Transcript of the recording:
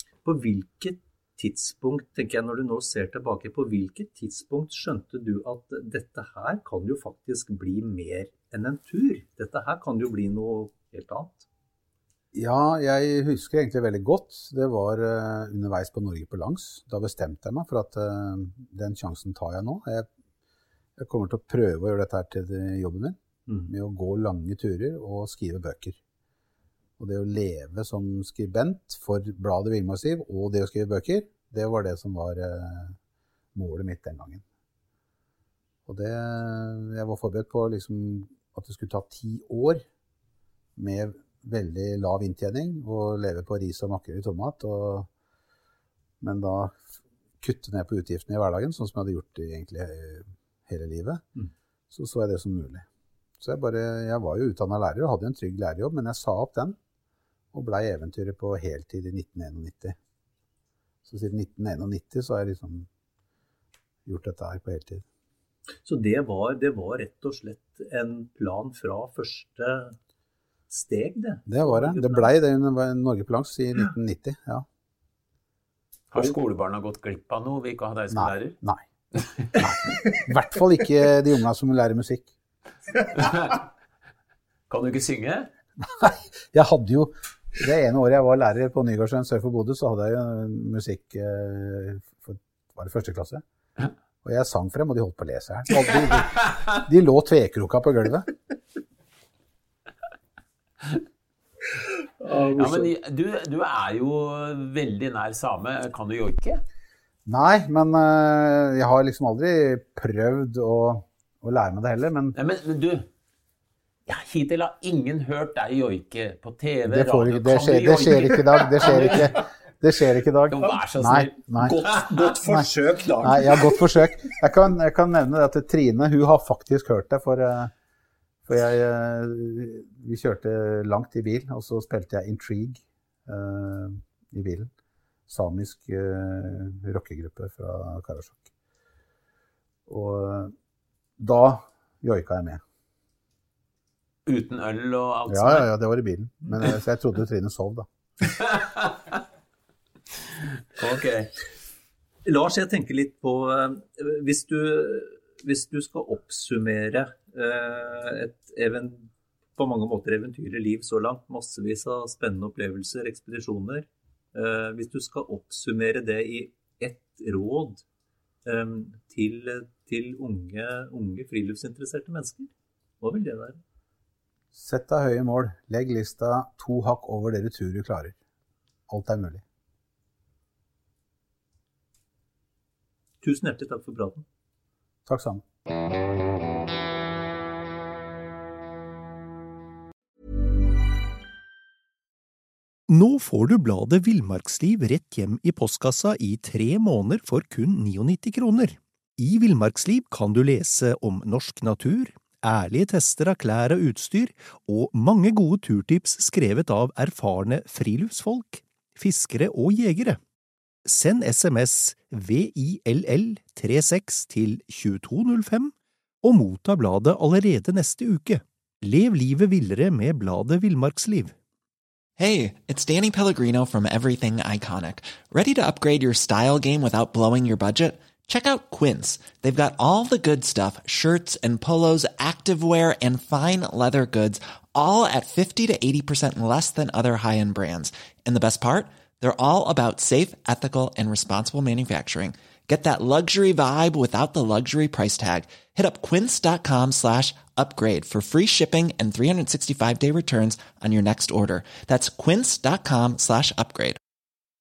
På hvilket tidspunkt, tenker jeg når du nå ser tilbake, på hvilket tidspunkt skjønte du at dette her kan jo faktisk bli mer enn en tur? Dette her kan jo bli noe helt annet? Ja, jeg husker egentlig veldig godt. Det var uh, underveis på Norge på langs. Da bestemte jeg meg for at uh, den sjansen tar jeg nå. Jeg, jeg, kommer til å prøve å gjøre dette her til jobben min. Mm. Med å gå lange turer og skrive bøker. Og det å leve som skribent for bladet Villmarksliv og det å skrive bøker, det var det som var uh, målet mitt den gangen. Og det Jeg var forberedt på liksom, at det skulle ta ti år med veldig lav inntjening og leve på ris og makrell i tomat. Og, men da kutte ned på utgiftene i hverdagen, sånn som jeg hadde gjort egentlig hele livet, mm. så så jeg det som mulig. Så jeg, bare, jeg var jo utdanna lærer og hadde en trygg lærerjobb, men jeg sa opp den og blei eventyret på heltid i 1991. Så siden 1991 så har jeg liksom gjort dette her på heltid. Så det var, det var rett og slett en plan fra første steg, det. Det var det. Det blei det under Norge på langs i 1990. ja. Har skolebarna gått glipp av noe vi ikke å ha deg som lærer? Nei. nei. I hvert fall ikke de unga som lærer musikk. kan du ikke synge? Nei, jeg hadde jo Det ene året jeg var lærer på Nygårdsjøen sør for Bodø, så hadde jeg jo musikk eh, for, Var det første klasse? Og jeg sang frem, og de holdt på å lese her. De. De, de, lå tvekroka på gulvet. Ja, men du, du, er jo veldig nær same. Kan du joike? Nei, men uh, jeg har liksom aldri prøvd å, å lære meg det heller. Men, Nei, men, men du, ja, hittil har ingen hørt deg joike på TV, det radio. Det skjer, det skjer ikke i dag. Det skjer ikke. Det skjer ikke i dag. Vær så snill. Nei, Godt, godt, forsøk, da. Nei, ja, godt forsøk. Jeg kan, jeg kan nevne at Trine hun har faktisk hørt det. For uh, for jeg eh, Vi kjørte langt i bil, og så spilte jeg Intrigue uh, i bilen. Samisk uh, rockegruppe fra Karasjok. Og da joika jeg med. Uten øl og alt ja, sånt? Ja, ja, det var i bilen. Men, så jeg trodde Trine sov, da. ok. Lars, jeg tenker litt på hvis du, hvis du skal oppsummere Eh, et på mange måter eventyrlig liv så langt. Massevis av spennende opplevelser, ekspedisjoner. Eh, hvis du skal oppsummere det i ett råd eh, til, til unge, unge friluftsinteresserte mennesker, hva vil det være? Sett deg høye mål. Legg lista to hakk over det du tror du klarer. Alt er mulig. Tusen hjertelig takk for praten. Takk sammen. Nå får du bladet Villmarksliv rett hjem i postkassa i tre måneder for kun 99 kroner. I Villmarksliv kan du lese om norsk natur, ærlige tester av klær og utstyr, og mange gode turtips skrevet av erfarne friluftsfolk, fiskere og jegere. Send SMS VILL36 til 2205 og motta bladet allerede neste uke. Lev livet villere med bladet Villmarksliv. Hey, it's Danny Pellegrino from Everything Iconic. Ready to upgrade your style game without blowing your budget? Check out Quince. They've got all the good stuff shirts and polos, activewear, and fine leather goods, all at 50 to 80% less than other high end brands. And the best part? They're all about safe, ethical, and responsible manufacturing. Get that luxury vibe without the luxury price tag. Hit up quince.com slash upgrade for free shipping and 365 day returns on your next order. That's quince.com slash upgrade.